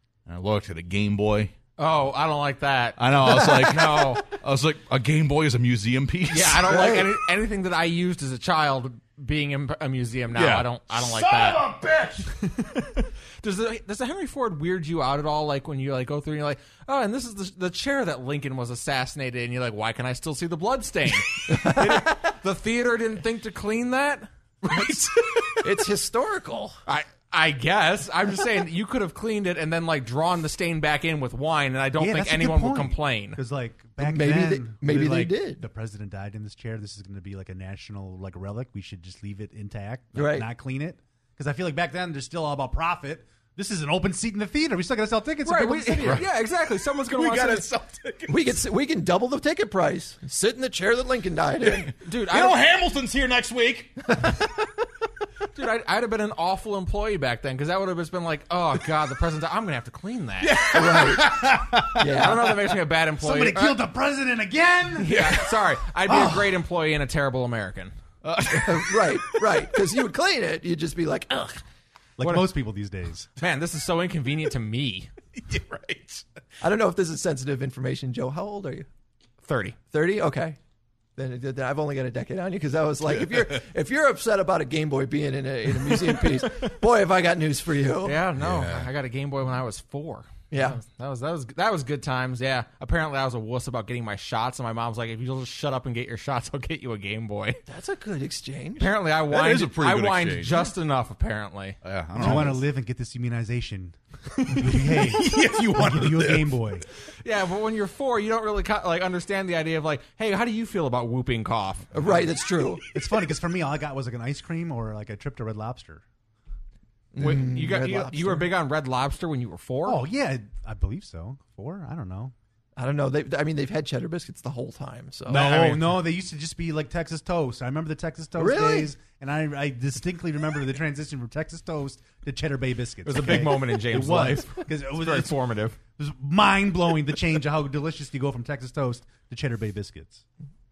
and I looked at a Game Boy. Oh, I don't like that. I know. I was like, no. I was like, a Game Boy is a museum piece. Yeah, I don't like any, anything that I used as a child being in a museum now. Yeah. I don't. I don't like Son that. of a bitch. Does the does the Henry Ford weird you out at all? Like when you like go through and you're like, oh, and this is the, the chair that Lincoln was assassinated, in," and you're like, why can I still see the blood stain? the theater didn't think to clean that. Right. It's historical. I I guess I'm just saying you could have cleaned it and then like drawn the stain back in with wine, and I don't think anyone will complain. because, like, back Maybe then, they- maybe they like, did. The president died in this chair. This is going to be like a national like relic. We should just leave it intact, like, Right. Not clean it because I feel like back then they're still all about profit. This is an open seat in the theater. We still got to sell tickets. Right, and we- people can sit here. Yeah, exactly. Someone's gonna We want to got it. sit- something. We can s- we can double the ticket price. Sit in the chair that Lincoln died in. You Dude, I know don't, Hamilton's here next week. dude, I'd, I'd have been an awful employee back then because that would have just been like, oh god, the president. I'm gonna have to clean that. I don't Yeah, know if that makes me a bad employee. Uh, Somebody killed the president again. Yeah, sorry. I'd Oh. be a great employee and a terrible American. Uh, right, right. Because you would clean it, you'd just be like, ugh. Like most people these days. Man, this is so inconvenient to me. Yeah, right. I don't know if this is sensitive information, Joe. How old are you? 30. Thirty? Okay. Then, then I've only got a decade on you because I was like, if you're if you're upset about a Game Boy being in a, in a museum piece, boy, have I got news for you. Yeah, no, I got a Game Boy when I was four. Yeah. that was, that was that was that was good times. Yeah, apparently I was a wuss about getting my shots, and my mom's like, "If you'll just shut up and get your shots, I'll get you a Game Boy." That's a good exchange. Apparently, I That is whined. a pretty I good whined exchange. just enough. Apparently, Yeah, I Do you don't want know. to live and get this immunization? hey, if you want give you a Game Boy. yeah. But when you're four, you don't really co- like understand the idea of like, "Hey, how do you feel about whooping cough?" Right, that's true. It's funny because for me, all I got was like an ice cream or like a trip to Red Lobster. Wait, you got Red you, you Lobster. were big on Red Lobster when you were four. Mm, Oh yeah, I believe so. Four? I don't know. I don't know. They, I mean, they've had cheddar biscuits the whole time. So No, I mean- no, they used to just be like Texas toast. I remember the Texas toast Really? days, and I, I distinctly remember the transition from Texas toast to Cheddar Bay biscuits. it was a big moment in James' it was life. because it was Very it's- formative. It was mind blowing the change of how delicious you go from Texas toast to Cheddar Bay biscuits.